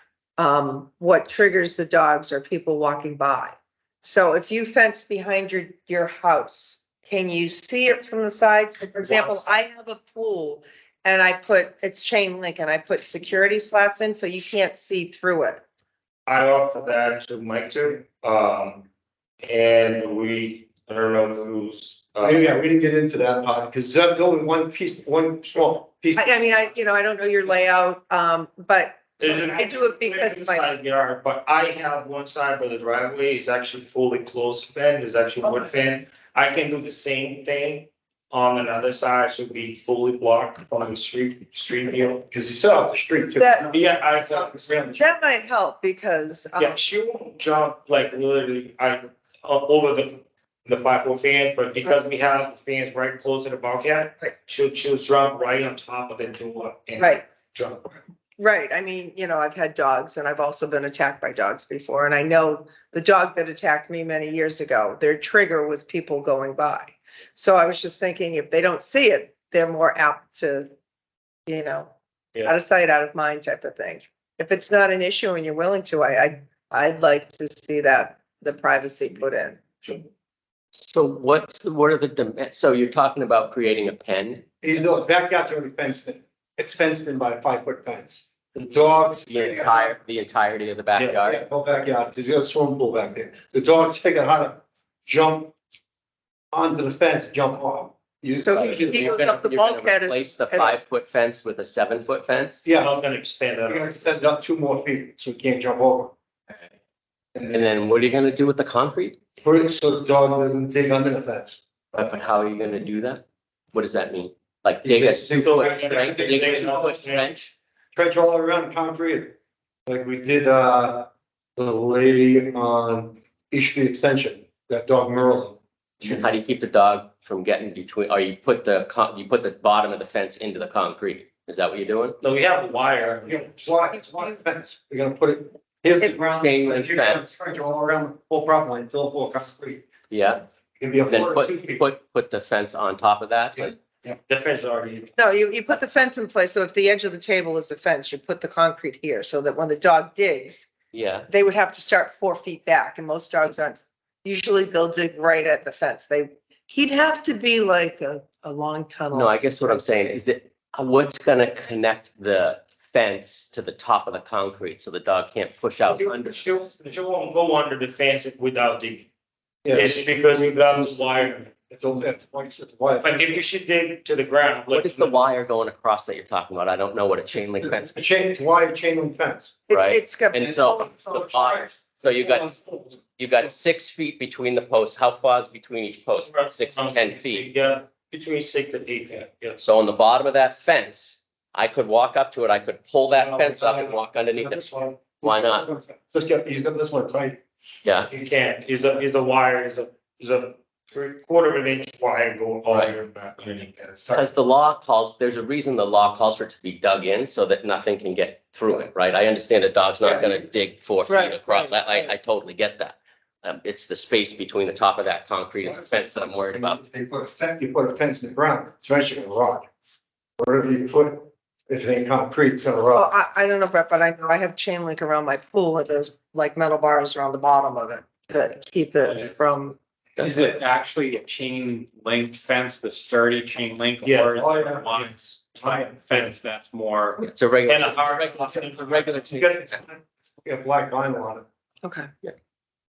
um, what triggers the dogs are people walking by. So if you fence behind your, your house, can you see it from the side? So for example, Yes. I have a pool and I put, it's chain link and I put security slats in, so you can't see through it. I offered that to Mike too, um, and we, I don't know who's. uh, Maybe, yeah, we didn't get into that part, because that's only one piece, one small piece. I, I mean, I, you know, I don't know your layout, um, but Is it- I do it because It's my- side yard, but I have one side where the driveway is actually fully closed fin, is actually wood fin. I can do the same thing on another side, should be fully blocked from the street, street view. Because you set off the street too. That- Yeah, I It's not thought, the same. that might help because. um, yeah, she won't jump like literally, I, o- over the, the five foot fan, but because we have the fans right close to the bulkhead, she'll, she'll jump right on top of the door and Right. jump. Right, I mean, you know, I've had dogs and I've also been attacked by dogs before, and I know the dog that attacked me many years ago, their trigger was people going by. So I was just thinking, if they don't see it, they're more apt to, you know, Yeah. out of sight, out of mind type of thing. If it's not an issue and you're willing to, I, I, I'd like to see that, the privacy put in. So what's, the- what are the, dim- so you're talking about creating a pen? You know, the backyard's already fenced in. It's fenced in by a five foot fence. The dogs. The entire, the entirety of the Yeah, backyard? whole backyard, there's got a swimming pool back there. The dogs figure out how to jump onto the fence, and jump off. You- So he- You're he goes gonna- up the you're gonna bulkhead as- Replace the as- five foot fence with a seven foot fence? I'm Yeah, not gonna extend you gotta that. set it up two more feet so he can't jump over. And then what are you gonna do with the concrete? Put it so the dog doesn't dig under the fence. But but how are you gonna do that? What does that mean? Like You dig a just- two foot trench, dig a Dig two another foot trench. trench? trench all around concrete, like we did, uh, the lady on East Street Extension, that dog Merlin. And How do you keep the dog from getting between, or you put the, con- you put the bottom of the fence into the concrete? Is that what you're doing? No, we have a wire. We're gonna block- block the fence. We're gonna put it, here's the ground. Chain link You're gonna fence. Trench all around the whole property line, fill it full of concrete, Yeah, it can be a then four or two put, feet. put, put the fence on top of that, so The fence is already, No, you, you put the fence in place, so if the edge of the table is the fence, you put the concrete here, so that when the dog digs, yeah. they would have to start four feet back and most dogs aren't, usually they'll dig right at the fence. They, he'd have to be like a, a long tunnel. No, I guess what I'm saying is that uh, what's gonna connect the fence to the top of the concrete so the dog can't push out under? she won't, she won't go under the fence without digging. Yeah, It's because we got this wire. it's all, it's one, it's one. But if you should dig to the ground. like- What is the wire going across that you're talking about? I don't know what a chain link fence, It's a chain, it's a wire chain link fence. It- right. It's got. And so the bottom, so you got, you got six feet between the posts. How far is between each post? Six to ten feet. Yeah, between six and eight feet, yes. So on the bottom of that fence, I could walk up to it. I could pull that fence up and walk underneath it. This one. Why not? Let's get, he's got this one tight. Yeah, You can, is a, is a wire, is a, is a three quarter of an inch wire going all the way back underneath that. because the law calls, there's a reason the law calls for it to be dug in so that nothing can get through it, right? I understand a dog's Yeah. not gonna dig four Right, feet across. I, right, I, I totally get that. Um, it's the space between the top of that concrete and the fence that I'm worried about. If They put a fence, you put a fence in the ground, it's eventually gonna rot. Whatever you put, if it ain't concrete, it's gonna Well, rot. I, I don't know, Brett, but I know I have chain link around my pool and there's like metal bars around the bottom of it that keep it from, Is it actually a chain link fence, the sturdy chain link? Yeah. or is Oh, it yeah. a lines- Giant. Fence that's more, It's a regular, And a hard- it's a regular. You got, it's, you got black vinyl on it. okay.